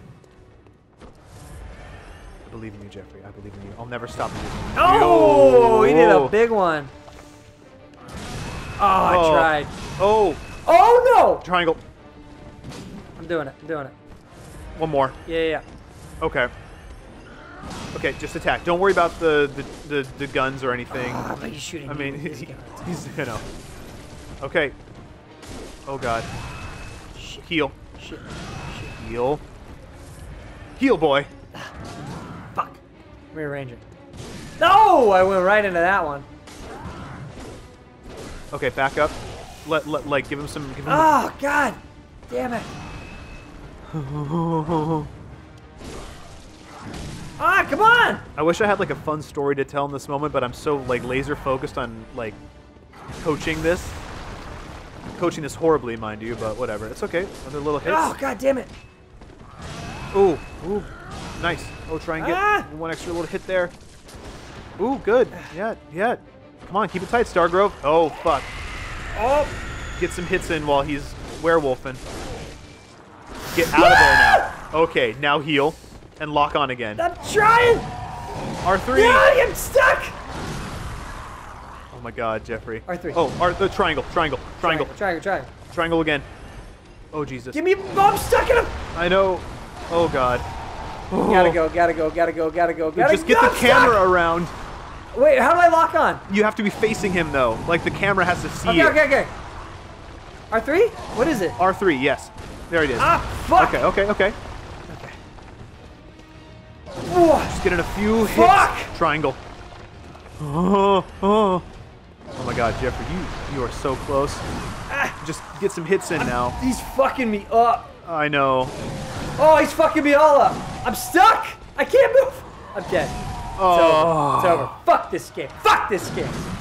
Believe in you, Jeffrey. I believe in you. I'll never stop you. Oh, he did a oh. big one. Oh, I Oh. tried. Oh, Oh no! triangle. I'm doing it. I'm doing it. One more. Yeah, yeah. yeah. Okay. Okay, just attack. Don't worry about the the, the, the guns or anything. Oh, but he's shooting I mean, with he, he's you know. Okay. Oh god. Shit. Heal. Shit. Heal. Heal, boy. Ah. Rearranging. No! I went right into that one. Okay, back up. Let, let like give him some. Give him Oh, God. Damn it. Ah, come on! I wish I had like a fun story to tell in this moment, but I'm so like laser focused on like coaching this. Coaching this horribly, mind you, but whatever. It's okay. Another little hit. Oh, God damn it. Ooh, ooh, nice. Oh, try and get Ah! one extra little hit there. Ooh, good. Yeah, yeah. Come on, keep it tight, Stargrove. Oh, fuck. Oh, Get some hits in while he's werewolfing. Get out of there now. Okay, now heal and lock on again. I'm trying! R3. Yeah, I'm stuck! Oh my God, Jeffrey. R3. Oh, R the triangle, triangle, triangle, Triangle, triangle. triangle again. Oh Jesus. Give me, I'm stuck in him! I know. Oh God. Oh. Gotta go, gotta go, gotta go, gotta go, gotta Just get go, the camera stuck! around. Wait, how do I lock on? You have to be facing him though. Like the camera has to see Okay, you. okay, okay. R3? What is it? R3, yes. There it is. Ah, fuck! Okay, okay, okay. Whoa. Just get in a few hits. Fuck! Triangle. Oh, oh. Oh my god, Jeffrey, you you are so close. Ah. Just get some hits in now. He's fucking me up. I know. Oh, he's fucking me all up. I'm stuck. I can't move. I'm dead. It's over. It's over. Fuck this game. Fuck this game.